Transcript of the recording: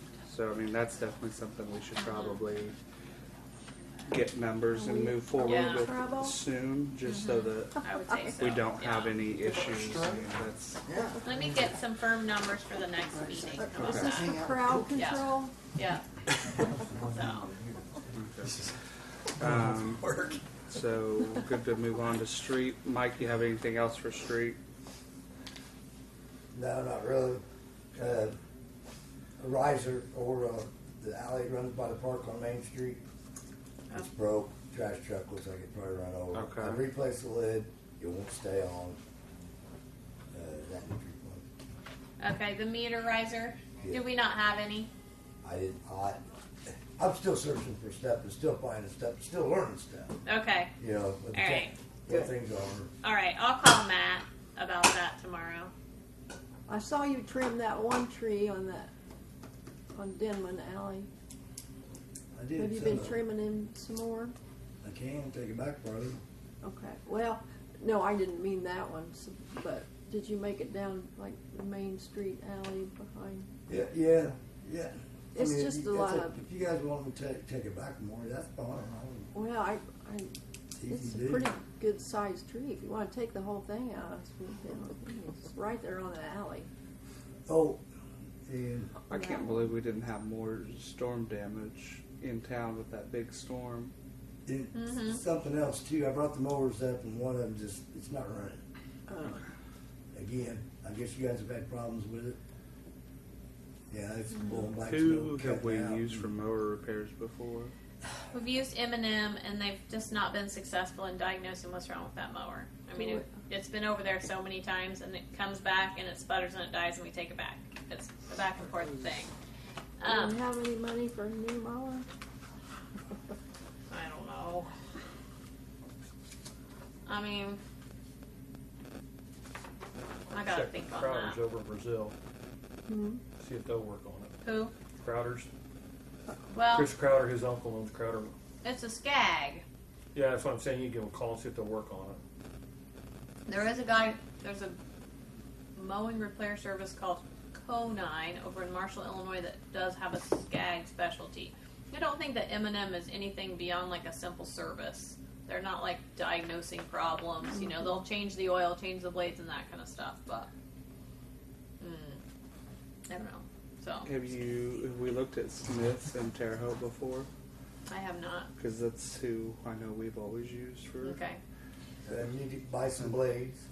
So I mean, that's definitely something we should probably get numbers and move forward Yeah. with Trouble. soon, just so that I would say so. we don't yeah. have any issues. I mean, that's Yeah. Let me get some firm numbers for the next meeting. How about Is this that? for crowd Yeah. control? Yeah. So, This is um, work. so good to move on to street. Mike, you have anything else for street? No, not really. Uh, a riser or uh, the alley that runs by the park on Main Street. It's broke. Trash truck looks like it probably run over. Okay. I replaced the lid. It won't stay on. Uh, that would be one. okay, the meter riser, Yeah. do we not have any? I didn't. I, I'm still searching for stuff and still finding stuff, and still learning stuff. Okay, You know, but the All thing- right. what things are. alright, I'll call Matt about that tomorrow. I saw you trim that one tree on that, on Denman Alley. I did. Have you some been of it. trimming him some more? I can take it back farther. Okay, well, no, I didn't mean that one, s- but did you make it down like the Main Street alley behind? Yeah, yeah, yeah. It's if just you- a that's lot it. of- If you guys want me to take, take it back more, that's fine. I mean, Well, I, I, it's it's easy a to do. pretty good sized tree. If you wanna take the whole thing out, it's, you know, it's right there on the alley. Oh, and I can't believe we didn't have more storm damage in town with that big storm. it, Mm-hmm. something else too. I brought the mowers up, and one of them just—it's not running. Oh. Again, I guess you guys have had problems with it. Yeah, it's Mm-hmm. blowing back. Who snow, have cutting we out. used for mower repairs before? We've used M and M and they've just not been successful in diagnosing what's wrong with that mower. I mean, it- it's been over there so many times and it comes back and it sputters and it dies and we take it back. It's a back and forth thing. Do Um, you have any money for a new mower? I don't know. I mean, I gotta Check think with on Crowder's that. over in Brazil. Hmm? See if they'll work on it. Who? Crowder's. Well, Chris Crowder, his uncle owns Crowder. it's a skag. Yeah, that's what I'm saying. You give them a call and see if they'll work on it. There is a guy. There's a mowing repair service called Co9 over in Marshall, Illinois, that does have a skag specialty. I don't think that M&M is anything beyond like a simple service. They're not like diagnosing problems. You know, they'll change the oil, change the blades, and that kind of stuff. But mm, I don't know. So Have you? Have we looked at Smiths and Terre Haute before? I have not. Because that's who I know we've always used for. Okay. Uh, you need to buy some blades.